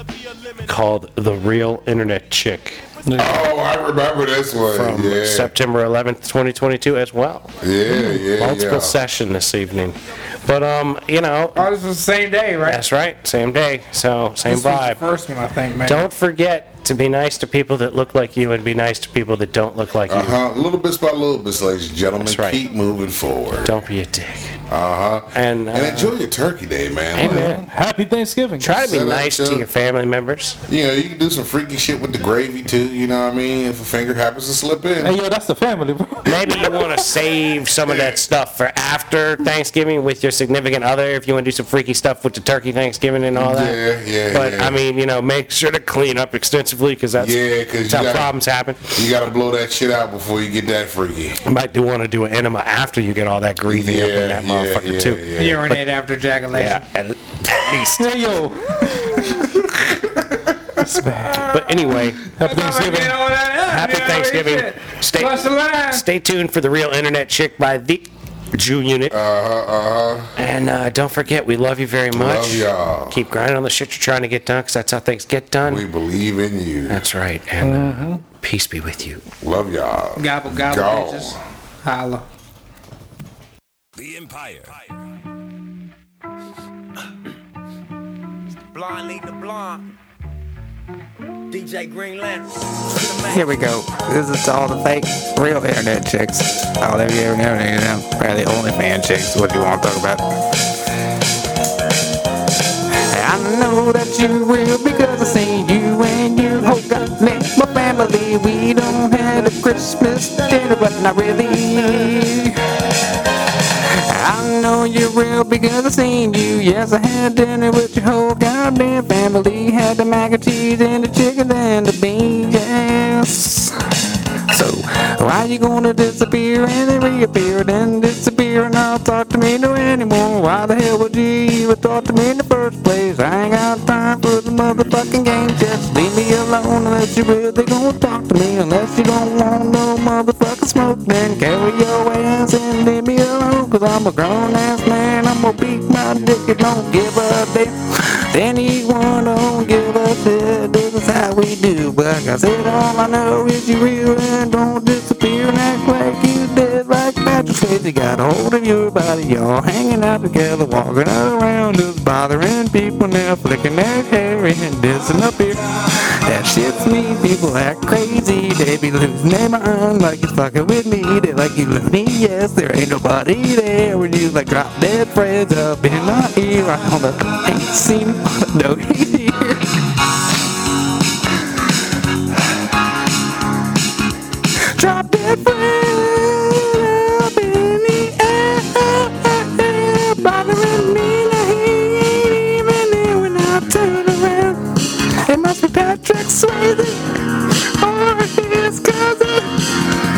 called The Real Internet Chick oh, I remember this one. from yeah, September 11th, 2022 as well. yeah, yeah, Multiple yeah. session this evening. But, um, you know, Oh, this was the same day, right? that's right. Same day. So, same This was the vibe. first one, I think, man. Don't forget to be nice to people that look like you and be nice to people that don't look like you. Uh-huh. Little bits by little bits, ladies and gentlemen. That's right. Keep moving forward. Don't be a dick. Uh huh. And, uh, And enjoy your turkey day, man. hey, Like, man, Happy Thanksgiving. try to be Set up nice to shop. your family members. You know, you can do some freaky shit with the gravy too. You know what I mean? If a finger happens to slip in, Hey, yo, that's the family, bro. Maybe you want to save some of that stuff for after Thanksgiving with your significant other if you want to do some freaky stuff with the turkey Thanksgiving and all that. Yeah, yeah, But yeah. I mean, you know, make sure to clean up extensively because that's, Yeah, 'cause that's you how gotta- problems happen. you gotta blow that shit out before you get that freaky. You might do want to do an enema after you get all that grieving up in that motherfucker too. yeah. urinate after ejaculation. Yeah, at least. Hey, yo. But anyway, Happy Thanksgiving. Thanksgiving. happy Thanksgiving. Plus the Stay line. stay tuned for the real internet chick by the Jew Unit. Uh-huh. Uh huh. And uh, don't forget, we love you very much. Love y'all. Keep grinding on the shit you're trying to get done, 'cause that's how things get done. We believe in you. that's right. And uh, peace be with you. Love y'all. Gobble, gobble, Gone. bitches. Holla. The Empire. Blonde lead the blonde. DJ Green Lantern. Here we go. This is to all the fake, real internet chicks. Oh, they be every internet, you know. Probably the OnlyFans chicks, what you want to talk about. I know that you real because I seen you and you whole got me. My family, we don't have a Christmas dinner, but not really. I know you're real because I seen you. Yes, I had dinner with your whole goddamn family. Had the mac and cheese and the chicken and the beans. Yes. So why you gonna disappear and then reappear then disappear and not talk to me no anymore? Why the hell would you even talk to me in the first place? I ain't got time for the motherfucking game. Just leave me alone unless you really gonna talk to me. Unless you don't want no motherfucking smoke, then carry your ass and leave me alone. Cause I'm a grown ass man. I'm gonna beat my dick and don't give a damn. Anyone don't give a shit. This is how we do. But like I said, all I know is you real and don't disappear and act like you did like he got a hold of your body. Y'all hanging out together, walking around, just bothering people now, flicking their hair and dissing up here. That shit's me, people act crazy. They be losing their mind like you fucking with me. They like you loony, yes, there ain't nobody there. When you like drop dead friends up in my ear, I don't know, ain't seen, no, he's here. Drop that friend up in the air, bothering me. Now he ain't even there when I turn around. It must be Patrick Swayze or his cousin.